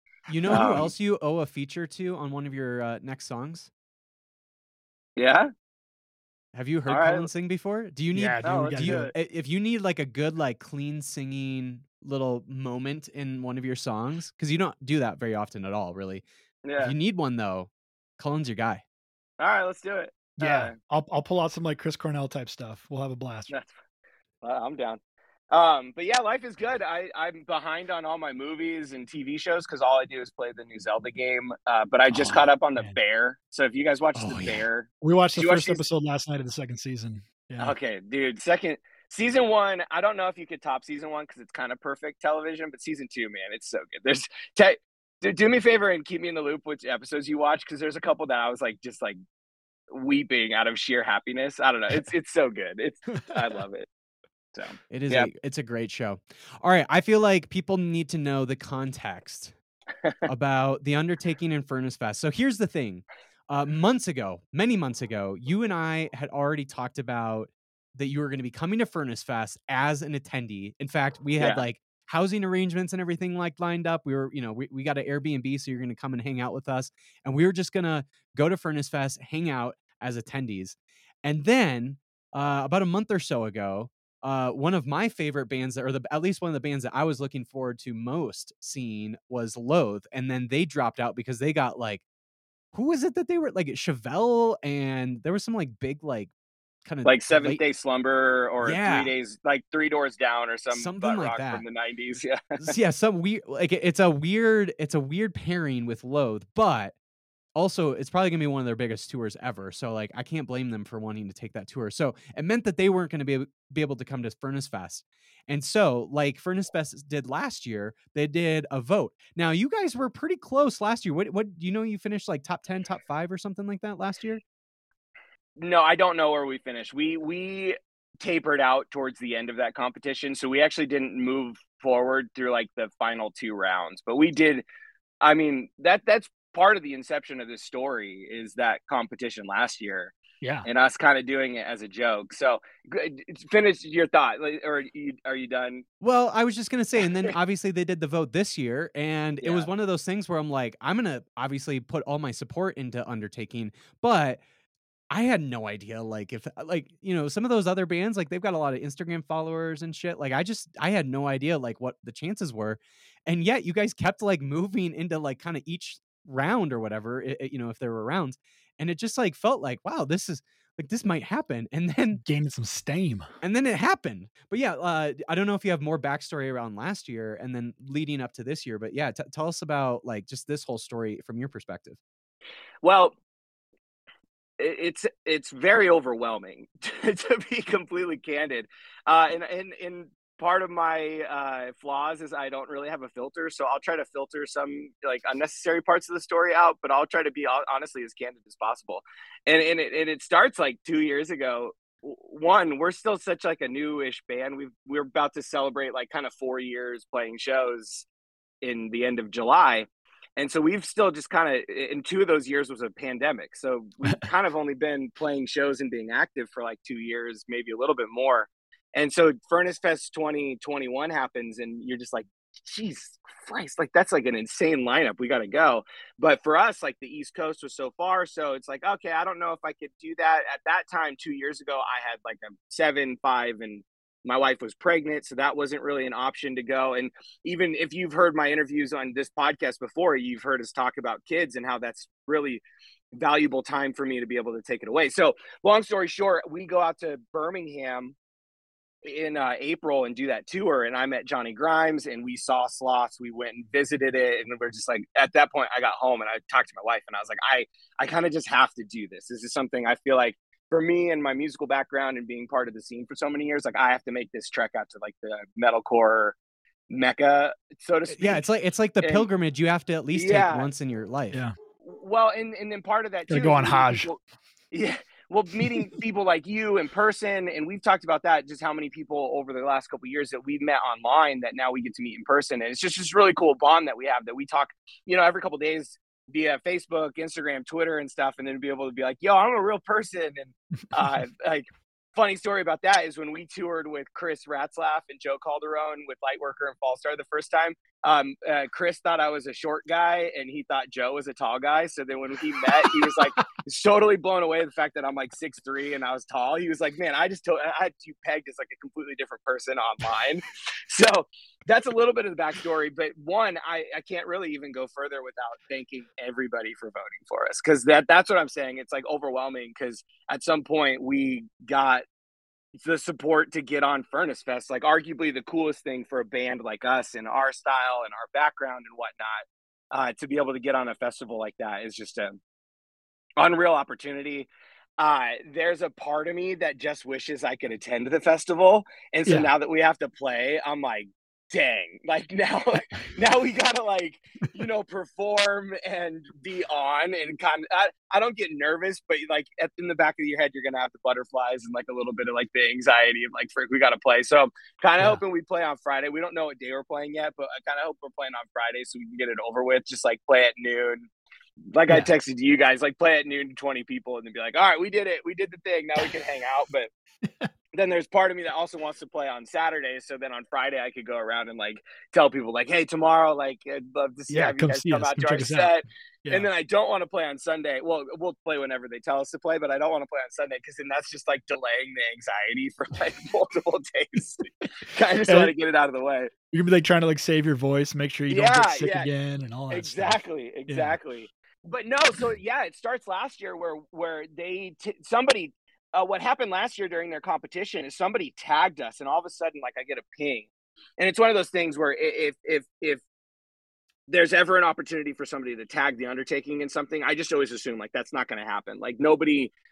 You know who Um, else you owe a feature to on one of your uh, next songs? Yeah. Have you heard All right. Cullen sing before? Do you need? yeah, dude, no, we let's gotta do do you, it. if you need like a good like clean singing little moment in one of your songs because you don't do that very often at all really Yeah. if you need one though Cullen's your guy All right, let's do it. Yeah, Uh, I'll I'll pull out some like Chris Cornell type stuff. We'll have a blast. That's, I'm down. Um, but yeah, life is good. I, I'm behind on all my movies and TV shows because all I do is play the new Zelda game. Uh, but I just Oh, caught up on the. Bear. So if you guys watched Oh, the yeah. Bear, We watched the you watch first episode last night of the second season. Yeah. okay, dude, second season one. I don't know if you could top season one because it's kind of perfect television, but season two, man, it's so good. There's te- do, do me a favor and keep me in the loop which episodes you watch because there's a couple that I was like just like weeping out of sheer happiness. I don't know. It's it's so good. It's I love it. So it is Yeah. a it's a great show. All right I feel like people need to know the context about the Undertaking and Furnace Fest. So here's the thing. Uh, months ago many months ago you and I had already talked about that you were going to be coming to Furnace Fest as an attendee. In fact we had Yeah. like housing arrangements and everything like lined up. We were you know we, we got an airbnb so you're going to come and hang out with us and we were just going to go to furnace fest hang out as attendees. And then uh, about a month or so ago uh, one of my favorite bands that, or the, at least one of the bands that i was looking forward to most seeing was loathe and then they dropped out because they got like who was it that they were like chevelle and there was some like big like kind of like seventh day slumber or Yeah. three days like three doors down or some Something like rock that. from the 90s yeah yeah, some weird like it's a weird it's a weird pairing with Loathe, but also it's probably gonna be one of their biggest tours ever. So like I can't blame them for wanting to take that tour. So it meant that they weren't gonna be able, be able to come to Furnace Fest. And so like Furnace Fest did last year, they did a vote. Now you guys were pretty close last year. What what do you know you finished like top 10, top 5 or something like that last year? no i don't know where we finished we we tapered out towards the end of that competition so we actually didn't move forward through like the final two rounds but we did i mean that that's part of the inception of this story is that competition last year Yeah. and us kind of doing it as a joke so finish your thought or you, are you done Well, I was just gonna say, and then obviously they did the vote this year, and it was one of those things where I'm like, I'm gonna obviously put all my support into Undertaking, but I had no idea, like if uh, like you know some of those other bands, like they've got a lot of Instagram followers and shit. Like I just I had no idea like what the chances were, and yet you guys kept like moving into like kind of each round or whatever, i- i- you know, if there were rounds, and it just like felt like wow, this is like this might happen, and then Gaining some steam. and then it happened. But yeah, uh, I don't know if you have more backstory around last year and then leading up to this year. But yeah, t- tell us about like just this whole story from your perspective. Well, it's it's very overwhelming to be completely candid. Uh, and and and part of my uh, flaws is I don't really have a filter, so I'll try to filter some like unnecessary parts of the story out, but I'll try to be honestly as candid as possible. And and it, and it starts like two years ago. One, we're still such like a newish band. We've we're about to celebrate like kind of four years playing shows in the end of July and so we've still just kind of in two of those years was a pandemic so we've kind of only been playing shows and being active for like two years maybe a little bit more and so furnace fest 2021 happens and you're just like geez Christ, like that's like an insane lineup. We got to go. But for us, like the East Coast was so far. So it's like, okay, I don't know if I could do that. At that time, two years ago, I had like a seven, five, and my wife was pregnant. So that wasn't really an option to go. And even if you've heard my interviews on this podcast before, you've heard us talk about kids and how that's really valuable time for me to be able to take it away. So long story short, we go out to Birmingham in uh, April and do that tour. And I met Johnny Grimes and we saw Sloss. We went and visited it. And we're just like, at that point, I got home and I talked to my wife and I was like, I, I kind of just have to do this. This is something I feel like for me and my musical background and being part of the scene for so many years, like I have to make this trek out to like the metalcore mecca, so to speak. Yeah, it's like it's like the And- pilgrimage you have to at least Yeah. take once in your life. Yeah. Well, and and then part of that Gotta too go on Hajj. people- yeah. Well, meeting people like you in person, and we've talked about that. Just how many people over the last couple of years that we've met online that now we get to meet in person, and it's just this really cool bond that we have. That we talk, you know, every couple of days via Facebook, Instagram, Twitter, and stuff, and then be able to be like, "Yo, I'm a real person," and uh, like. Funny story about that is when we toured with Chris Ratzlaff and Joe Calderon with Lightworker and Fallstar the first time, um, uh, Chris thought I was a short guy and he thought Joe was a tall guy. So then when he met, he was like totally blown away the fact that I'm like six three and I was tall. He was like, man, I just told I had you pegged as like a completely different person online. so that's a little bit of the backstory. But one, I, I can't really even go further without thanking everybody for voting for us because that that's what I'm saying. It's like overwhelming because at some point we got the support to get on Furnace Fest, like arguably the coolest thing for a band like us in our style and our background and whatnot. Uh, to be able to get on a festival like that is just a unreal opportunity. Uh, there's a part of me that just wishes I could attend the festival, and so Yeah. now that we have to play, I'm like, dang, like now, now we gotta like, you know, perform and be on and kind of. I, I don't get nervous, but like at, in the back of your head, you're gonna have the butterflies and like a little bit of like the anxiety of like, frick, we gotta play. So kind of Yeah. hoping we play on Friday. We don't know what day we're playing yet, but I kind of hope we're playing on Friday so we can get it over with. Just like play at noon. Like I Yeah. texted you guys, like play at noon to 20 people and then be like, all right, we did it. We did the thing. Now we can hang out. But then there's part of me that also wants to play on Saturday. So then on Friday, I could go around and like tell people, like, hey, tomorrow, like, I'd love to see Yeah, have you guys come us. out Come to our check us out. set. Yeah. And then I don't want to play on Sunday. Well, we'll play whenever they tell us to play, but I don't want to play on Sunday because then that's just like delaying the anxiety for like multiple days. I just want to get it out of the way. You're gonna be like trying to like save your voice, make sure you don't get sick yeah. again, and all that. stuff. exactly exactly but no so yeah it starts last year where where they t- somebody uh, what happened last year during their competition is somebody tagged us and all of a sudden like i get a ping. And it's one of those things where if if if there's ever an opportunity for somebody to tag the undertaking in something i just always assume like that's not going to happen. Like nobody